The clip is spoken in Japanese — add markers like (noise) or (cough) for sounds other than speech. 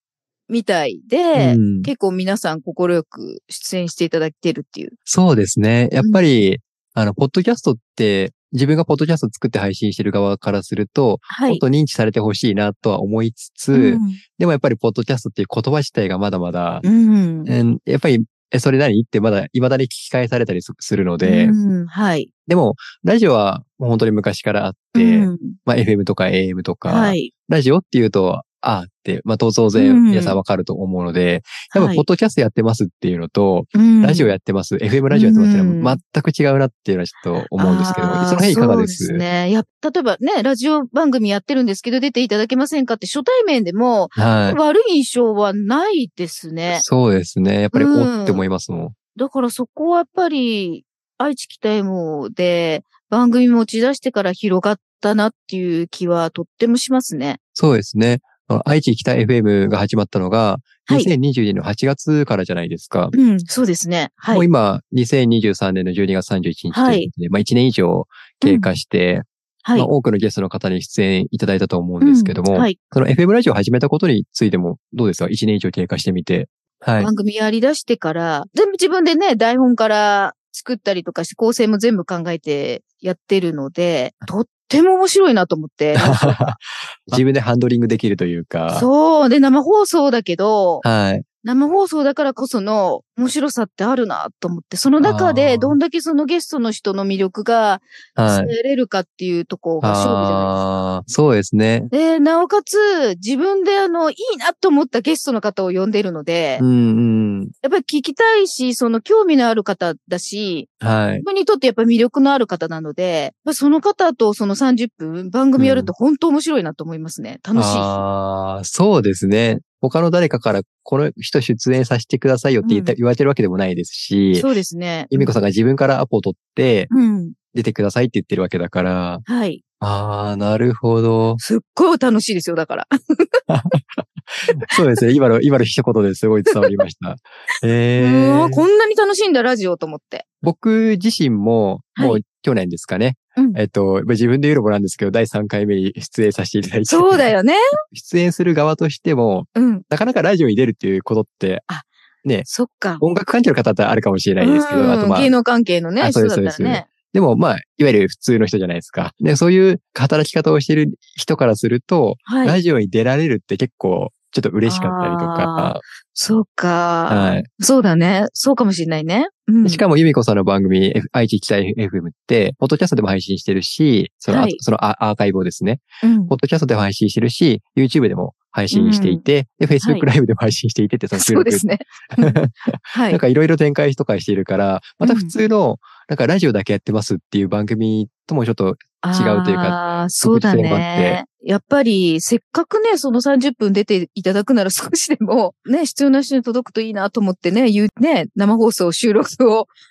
みたいで、うん結構皆さん心よく出演していただいてるっていう。そうですね。やっぱり、あの、ポッドキャストって、自分がポッドキャスト作って配信してる側からすると、はもっい。と認知されてほしいなとは思いつつ、でもやっぱりポッドキャストっていう言葉自体がまだまだ、うん。うんやっぱり、え、それ何ってまだ、未だに聞き返されたりすするので、うん、はい。でも、ラジオはもう本当に昔からあって、うんまあ FM とか AM とか、はい。ラジオっていうと、ああって、まあ当う然ん皆さんわかると思うので、やっぱポッドキャストやってますっていうのと、ラジオややってます、FM ラジオやってますっていうのうはん全く違うなっていうのはちょっと思うんですけど、そあーの辺いかがでそすうですね。やっぱ例えばね、ラジオ番組やってるんですけど、出ていただけませんかって初対面でも、は悪い印象はないですねい。。そうですね。やっぱりうんおって思いますもん。だからそこはやっぱり、愛知北 M で番組持ち出してから広がったなっていう気はとってもしますね。そうですね。あの愛知北 FM が始まったのが、はい2022年の8月からじゃないですか。うん、そうですね。はもうい。今、2023年の12月31日ということで、はいまあ1年以上経過して、はいまあ、。多くのゲストの方に出演いただいたと思うんですけども、うんはい。その FM ラジオを始めたことについてもどうですか ?1 年以上経過してみて。はい。 (laughs) 番組やり出してから、全部自分でね、台本から作ったりとかして、構成も全部考えてやってるの (laughs) で、とっても面白いなと思って。自分でハンドリングできるというか。そう。で、生放送だけど、はい。生放送だからこその面白さってあるなと思って、その中あでーどんだけそのゲストの人の魅力がはい。伝えれるかっていうところが勝負じゃないですか。ああー、そうですね。で、なおかつ、自分であの、いいなと思ったゲストの方を呼んでるので、うんうん。やっぱり聞きたいし、その興味のある方だし、はい。自分にとってやっぱり魅力のある方なので、やっぱその方とその30分番組やると本当面白いなと思いますね。楽しい。ああ、そうですね。他の誰かからこの人出演させてくださいよって言った、うん言われてるわけでもないですし、そうですね。ゆみこさんが自分からアポを取ってうん。出てくださいって言ってるわけだから、はい。ああ、なるほど。すっごい楽しいですよ、だから。そう (laughs) ですね。今の、今の一言ですごい伝わりました。ええうわこんなに楽しいんだ、ラジオと思って。僕自身も、もはう去年ですかね。うんえっと、自分で言うのもなんですけど、第3回目に出演させていただいて。そうだ。よね。出演する側としても、うん。なかなかラジオに出るっていうことって、そっか。音楽関係の方だったらあるかもしれないですけうんど、あとまあ芸、能関係のね、あそう人でだすったらそうでね。でもまあ、いわゆる普通の人じゃないですか。で、そういう働き方をしている人からすると、はい。ラジオに出られるって結構、ちょっと嬉しかったりとか、そうか。はい。そうだね。そうかもしれないね。うん。しかも、由美子さんの番組、F- 愛知北 FM って、ポッドキャストでも配信してるし、その、あはいそのアアーカイブをですね、うんポッドキャストでも配信してるし、YouTube でも配信していて、で、はい Facebook ライブでも配信していてって、その収そう録。ですね。は (laughs) なんい。かいろいろ展開とかしているから、また普通の、なんかラジオだけやってますっていう番組ともちょっと、違うというか。そうだ特徴があってね。やっぱり、せっかくね、その30分出ていただくなら少しでも、ね、必要な人に届くといいなと思ってね、言う、ね、生放送収録を、